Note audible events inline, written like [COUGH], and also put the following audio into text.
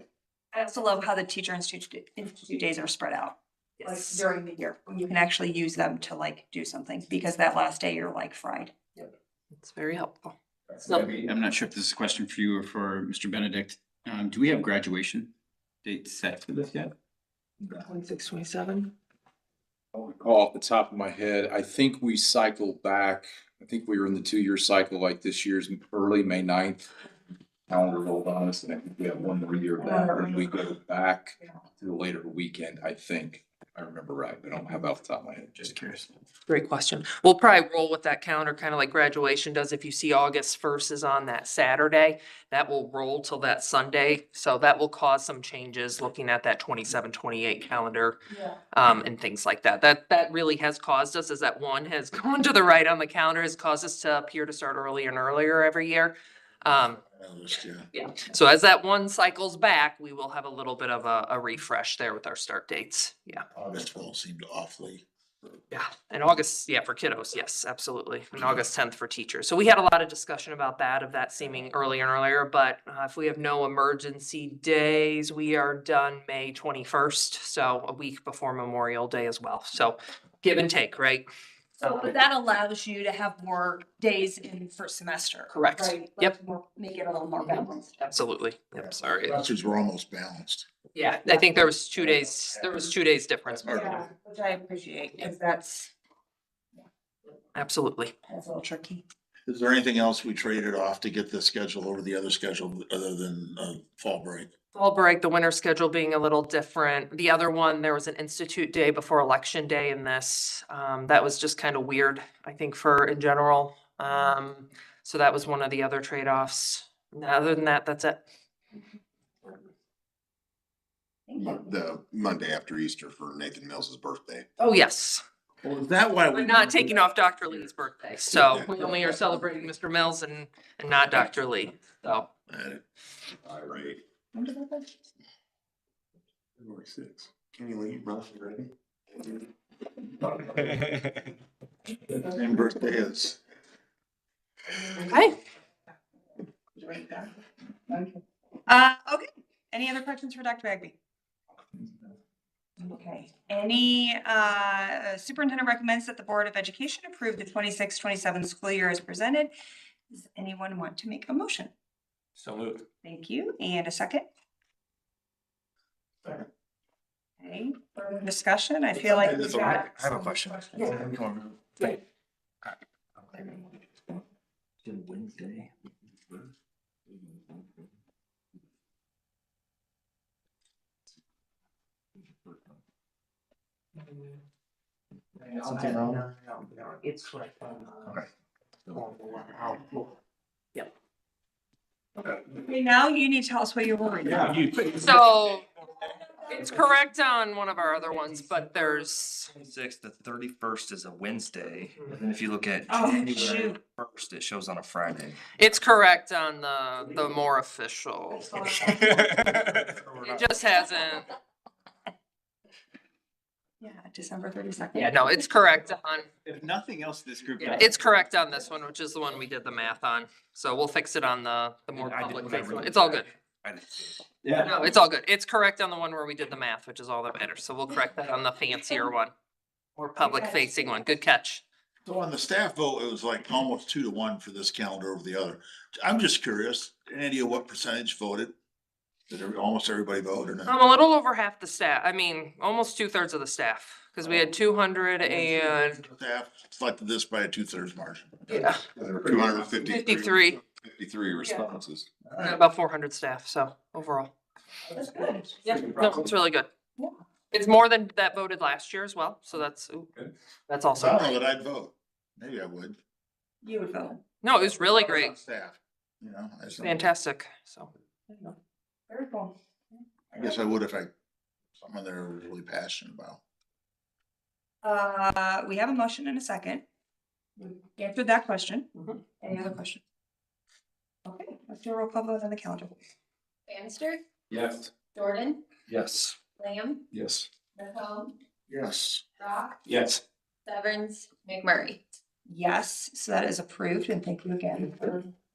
I also love how the teacher institute, institute days are spread out. Like during the year, when you can actually use them to like do something, because that last day you're like fried. It's very helpful. So I'm not sure if this is a question for you or for Mr. Benedict. Um, do we have graduation dates set for this yet? Twenty-six, twenty-seven? I don't recall off the top of my head, I think we cycled back, I think we were in the two-year cycle, like this year's early May 9th. Calendar rolled on us, and I think we have one more year of that, and we go back to the later weekend, I think. I remember right, but I don't have off the top of my head, just curious. Great question. We'll probably roll with that calendar, kind of like graduation does. If you see August first is on that Saturday, that will roll till that Sunday. So that will cause some changes looking at that 27, 28 calendar Yeah. um, and things like that. That, that really has caused us is that one has [LAUGHS] gone to the right on the calendar has caused us to appear to start earlier and earlier every year. Um, yeah, so as that one cycles back, we will have a little bit of a, a refresh there with our start dates. Yeah. August one seemed awfully. Yeah, and August, yeah, for kiddos, yes, absolutely. And August tenth for teachers. So we had a lot of discussion about that, of that seeming earlier and earlier, but uh, if we have no emergency days, we are done May twenty-first, so a week before Memorial Day as well. So give and take, right? So, but that allows you to have more days in first semester. Correct. right? Like Yep. more- Make it a little more balanced. Absolutely. I'm sorry. Buses were almost balanced. Yeah, I think there was two days, there was two days difference. Or- Yeah, Which I appreciate, because that's, Absolutely. that's a little tricky. Is there anything else we traded off to get this schedule over the other schedule other than uh fall break? Fall break, the winter schedule being a little different. The other one, there was an institute day before election day in this. Um, that was just kind of weird, I think, for in general. Um, so that was one of the other trade-offs. And Other than that, that's it. the Monday after Easter for Nathan Mills's birthday. Oh, yes. Well, is that why? We're not taking off Dr. Lee's birthday, so we only are celebrating Mr. Mills and, and not Dr. Lee. So, All right. February sixth. Kenny Lee, Ralph, you ready? Same birthday as. okay. Uh, okay, any other questions for Dr. Bagby? Okay, any, uh, superintendent recommends that the Board of Education approve the 26-27 school year as presented. Does anyone want to make a motion? So moved. Thank you, and a second? Okay, further discussion, I feel like. we've got some questions. Wednesday. Something wrong? Okay, Now you need to tell us what you're worried about. So it's correct on one of our other ones, but there's, Twenty-sixth, the thirty-first is a Wednesday, and then if you look at Oh, January shoot. first, it shows on a Friday. it's correct on the, the more official. It just hasn't. Yeah, December thirty-second. Yeah, no, it's correct on, If nothing else, this group. yeah, it's correct on this one, which is the one we did the math on. So we'll fix it on the, the more I didn't public remember facing one. that. It's all good. I didn't see it. Yeah. No, it's all good. It's correct on the one where we did the math, which is all that matters. So we'll correct that on the fancier one. More public facing one. Good catch. So on the staff vote, it was like almost two to one for this calendar over the other. I'm just curious, any idea what percentage voted? Did every- almost everybody vote or not? I'm a little over half the staff. I mean, almost two thirds of the staff, because we had two hundred and Staff selected this by a two-thirds margin. yeah, There were two hundred and fifty-three. fifty-three, Fifty-three responses. about four hundred staff. So overall. Yeah, no, it's really good. Yeah. It's more than that voted last year as well, so that's, ooh, that's So I don't know also, that I'd vote. Maybe I would. You would vote. no, Oh, it was really I was on great, Staff, you know, I just don't- fantastic, so. Very cool. I guess I would if I, someone there was really passionate about. Uh, we have a motion and a second. We Answered that question. Mhm. Any other question? Okay, let's do a roll call vote on the calendar. Bannister, Yes. Jordan, Yes. Lamb, Yes. Mahone, Yes. Rock, Yes. Severns, McMurray. Yes, so that is approved and thank you again for